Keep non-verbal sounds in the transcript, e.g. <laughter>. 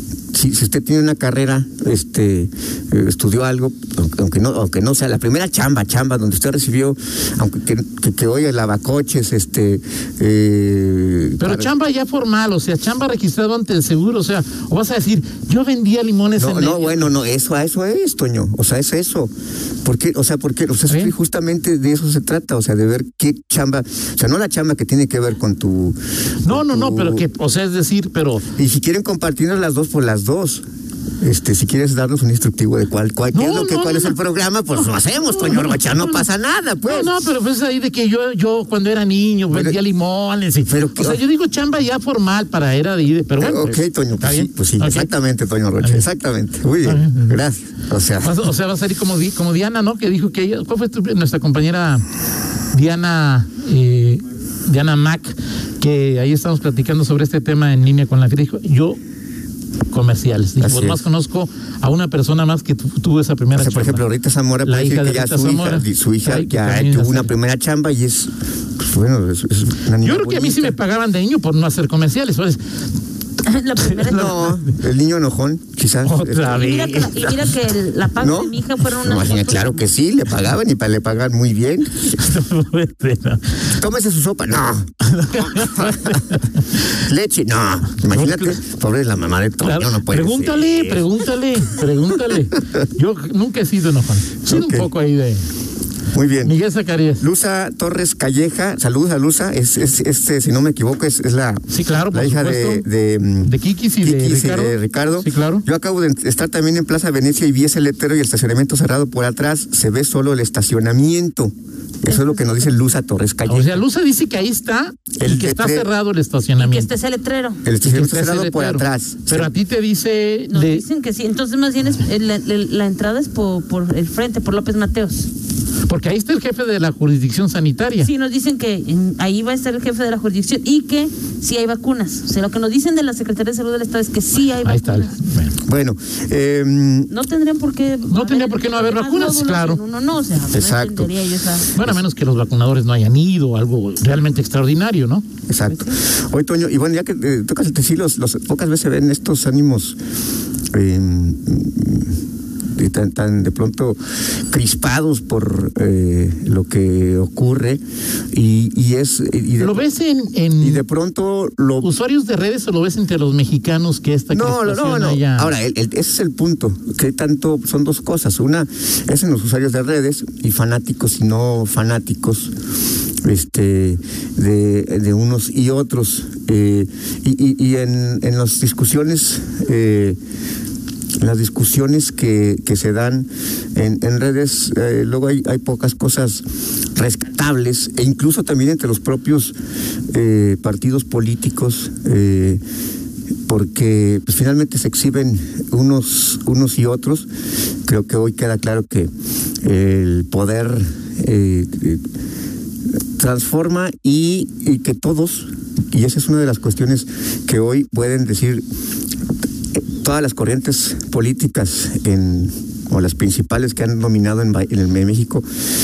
si, si, usted tiene una carrera, este, eh, estudió algo, aunque, aunque, no, aunque no sea la primera chamba, chamba donde usted recibió, aunque que, que, que hoy el lavacoches, este. Eh, Pero para... chamba ya formal, o sea, chamba registrado ante el seguro, o sea, o vas a decir, yo vendía limones no, en No, el... bueno, no, eso, a eso es, Toño, o sea, es eso. Porque, o sea, porque, o sea, ¿Eh? justamente de eso se trata, o sea, de ver qué chamba, o sea, no la chamba que tiene que ver con tu. No, no, tu... no, Uh. pero que, o sea, es decir, pero. Y si quieren compartirnos las dos, por las dos. Este, si quieres darnos un instructivo de cuál, cuál, no, qué es, lo que, no, cuál no, es el programa, pues lo hacemos, Toño Rocha, no pasa nada, pues. No, pero pues ahí de que yo, yo cuando era niño pero, vendía limones y, pero, o sea, yo digo chamba ya formal para era de, de pero bueno. Ok, pues, Toño, pues, sí, pues sí okay. exactamente, Toño Rocha, exactamente. Muy bien, bien, gracias. O sea. o sea, va a salir como, como Diana, ¿no? Que dijo que ella, ¿cuál fue tu, nuestra compañera Diana? Eh, Diana Mac, que ahí estamos platicando sobre este tema en línea con la que dijo, yo comerciales. Digo, pues más conozco a una persona más que tuvo esa primera o sea, chamba. Por ejemplo, ahorita Zamora la puede hija decir que ya su, Zamora, hija, su hija, ya tuvo una primera chamba y es, pues bueno, es, es una niña Yo creo bonita. que a mí sí me pagaban de niño por no hacer comerciales. <laughs> Pues. <laughs> La primera no, la... el niño enojón, quizás. este, Otra vez. Y mira que la, y mira que la paga ¿No? de mi hija fueron una. Imagina, claro que sí, le pagaban y pa, le pagan muy bien. Tómese su sopa, no. Leche, no. Imagínate, pobre la mamá de Toño, claro. no puede Pregúntale, ser. pregúntale, pregúntale. <laughs> Yo nunca he sido enojón. He sido okay. un poco ahí de. Muy bien. Miguel Zacarías. Luza Torres Calleja, saludos a Luza, es, es, este, si no me equivoco, es, es la, sí, claro, la hija de, de, mm, de Kikis y, Kikis de, Ricardo. Y de Ricardo. Sí, claro. Yo acabo de estar también en Plaza Venecia y vi ese letrero y el estacionamiento cerrado por atrás, se ve solo el estacionamiento. Eso es lo que nos dice Luza Torres Calleja. O sea, Luza dice que ahí está el y que está cerrado el estacionamiento. Y que está ese letrero. El estacionamiento está cerrado por atrás. Pero sí. a ti te dice... Nos dicen que sí, entonces más bien es, eh, la, la, la, entrada es por, por el frente, por López Mateos. Porque ahí está el jefe de la jurisdicción sanitaria. Sí, nos dicen que ahí va a estar el jefe de la jurisdicción y que sí hay vacunas. O sea, lo que nos dicen de la Secretaría de Salud del Estado es que sí hay ahí vacunas. Ahí está. Bueno, eh, no tendrían por qué. No tendría por qué no haber vacunas, claro. Uno, no, o sea, Exacto. Yo esa... Bueno, a menos que los vacunadores no hayan ido, algo realmente extraordinario, ¿no? Exacto. Hoy, Toño, y bueno, ya que eh, tocas el tejido, los, los, pocas veces se ven estos ánimos. Eh, y tan, tan, de pronto crispados por eh, lo que ocurre y, y es y de, lo ves en, en, y de pronto lo usuarios de redes o lo ves entre los mexicanos que esta no no no, no. Haya... ahora el, el, ese es el punto que tanto son dos cosas una es en los usuarios de redes y fanáticos y no fanáticos este de, de unos y otros eh, y, y, en, en las discusiones eh, las discusiones que, que, se dan en, en redes, eh, luego hay, hay, pocas cosas rescatables, e incluso también entre los propios eh, partidos políticos, eh, porque pues, finalmente se exhiben unos, unos y otros. Creo que hoy queda claro que eh, el poder eh, transforma y, y que todos, y esa es una de las cuestiones que hoy pueden decir todas las corrientes políticas en, o las principales que han dominado en, en, el, en México